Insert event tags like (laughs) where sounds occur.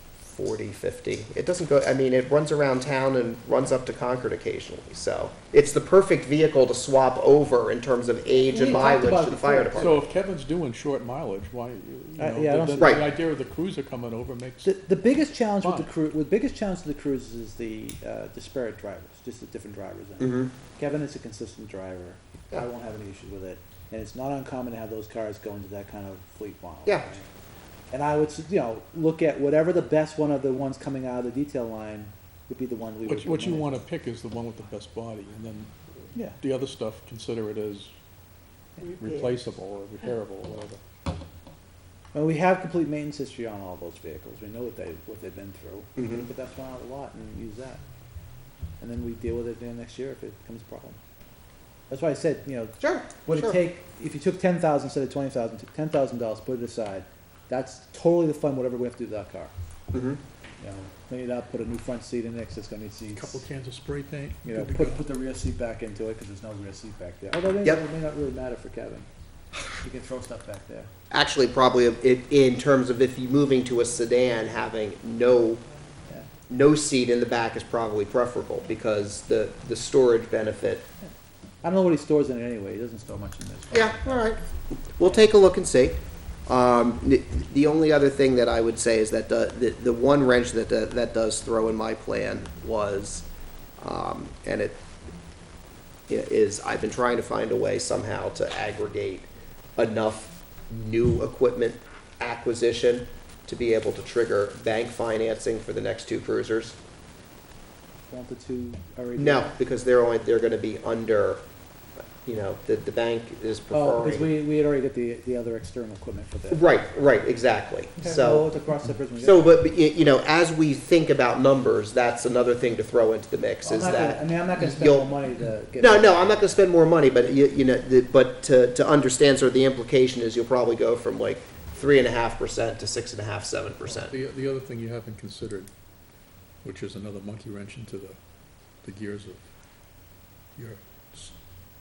40, 50. It doesn't go, I mean, it runs around town and runs up to Concord occasionally. So it's the perfect vehicle to swap over in terms of age We and talked about mileage it to the fire before. So department. if Kevin's doing short mileage, why, you Uh, yeah, know, I don't then- then see- Right. the idea of the cruiser coming over makes, The, the biggest challenge with the Fine. crew, the biggest challenge to the cruises is the uh, disparate drivers, just the different drivers. In it. Mhm. Kevin is a consistent driver. I Yeah. won't have any issue with it, and it's not uncommon to have those cars go into that kind of fleet model. Yeah. right? And I would, s- you know, look at whatever the best one of the ones coming out of the detail line would be the one we what, would. what you recommend. wanna pick is the one with the best body, and then Yeah. the other stuff, consider it as replaceable or repairable or whatever. Well, we have complete maintenance history on all those vehicles. We know what they what they've been through. Mhm. But that's one out of the lot and use that, and then we deal with it then next year if it becomes a problem. That's why I said, you know, Sure, Would it sure. take, if you took ten thousand instead of twenty thousand, took ten thousand dollars, put it aside, that's totally the fund, whatever we have to do to that car. Mm-hmm. Mhm. You know, clean it up, put a new front seat in next, it's gonna need seats. Couple cans of spray paint. You know, good to put, go. put the rear seat back into it, cause there's no rear seat back there. Although it may, Yep. it may not really matter for (laughs) Kevin. You can throw stuff back there. Actually, probably it, in terms of if you're moving to a sedan, having no, Yeah. no seat in the back is probably preferable because the, the storage benefit. I don't know what he stores in it anyway. He doesn't store much in this. Yeah, all right. We'll take a look and see. Um, the- the only other thing that I would say is that the, the, the one wrench that, that, that does throw in my plan was, um, and it i- is, I've been trying to find a way somehow to aggregate enough new equipment acquisition to be able to trigger bank financing for the next two cruisers. Want the two already? No, because they're only, they're gonna be under, you know, the, the bank is Oh, cause preferring. we, we had already got the, the other external equipment for that. Right, right, exactly. Okay, So. well, to cross that bridge when we get So, there. but, but, y- you know, as we think about numbers, that's another thing to throw into the mix I'm is not gonna- I that. mean, I'm not gonna spend you'll- more money to get. No, no, I'm not gonna spend more money, but you, you know, the, but to, to understand sort of the implication is you'll probably go from like three and a half percent to six and a half, seven percent. The, the other thing you haven't considered, which is another monkey wrench into the, the gears of your s-